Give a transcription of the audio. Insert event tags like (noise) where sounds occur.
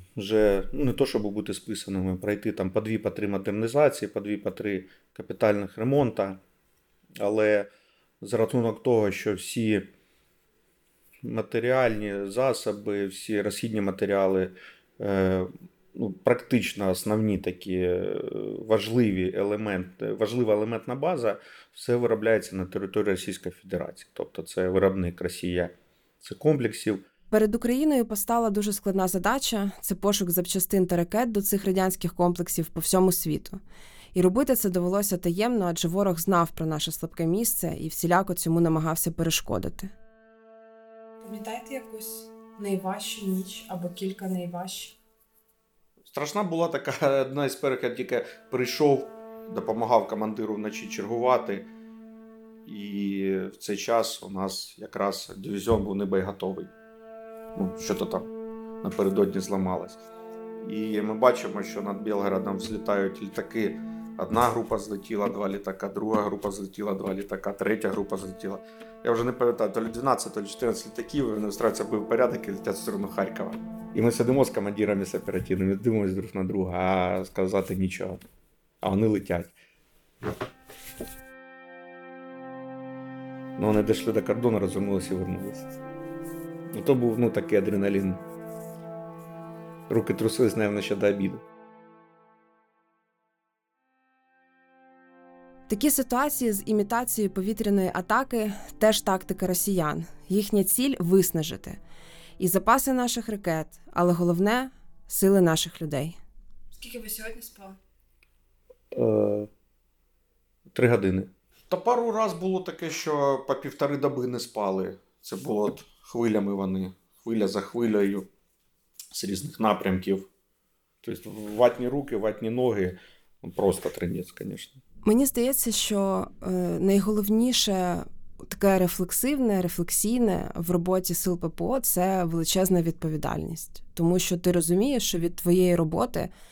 вже не то, щоб бути списаними, пройти там по дві по три модернізації, по дві по три капітальних ремонта. Але за рахунок того, що всі матеріальні засоби, всі розхідні матеріали, е, ну, практично основні такі е, важливі елементи, важлива елементна база, все виробляється на території Російської Федерації. Тобто це виробник Росія, це комплексів. Перед Україною постала дуже складна задача це пошук запчастин та ракет до цих радянських комплексів по всьому світу. І робити це довелося таємно, адже ворог знав про наше слабке місце і всіляко цьому намагався перешкодити. Пам'ятаєте якусь найважчу ніч або кілька найважчих? Страшна була така (laughs) одна із перших, я тільки прийшов, допомагав командиру вночі чергувати. І в цей час у нас якраз дивізіон був не боєготовий. Ну, що-то там напередодні зламалось. І ми бачимо, що над Білгородом взлітають літаки Одна група злетіла, два літака, друга група злетіла, два літака, третя група злетіла. Я вже не пам'ятаю, то ли 12, то ли 14 літаків, вони встраються бив порядок і летять в сторону Харкова. І ми сидимо з командирами з оперативними, дивимося друг на друга, а сказати нічого. А вони летять. Ну, вони дійшли до кордону, розвернулися і вернулися. Ну, то був ну, такий адреналін. Руки трусились, мабуть, ще до обіду. Такі ситуації з імітацією повітряної атаки теж тактика росіян. Їхня ціль виснажити. І запаси наших ракет, але головне сили наших людей. Скільки ви сьогодні спали? Е, Три години. Та пару раз було таке, що по півтори доби не спали. Це було от хвилями вони, хвиля за хвилею з різних напрямків. Тобто ватні руки, ватні ноги. Ну, Просто тренець, звісно. Мені здається, що е, найголовніше таке рефлексивне, рефлексійне в роботі сил ППО це величезна відповідальність, тому що ти розумієш, що від твоєї роботи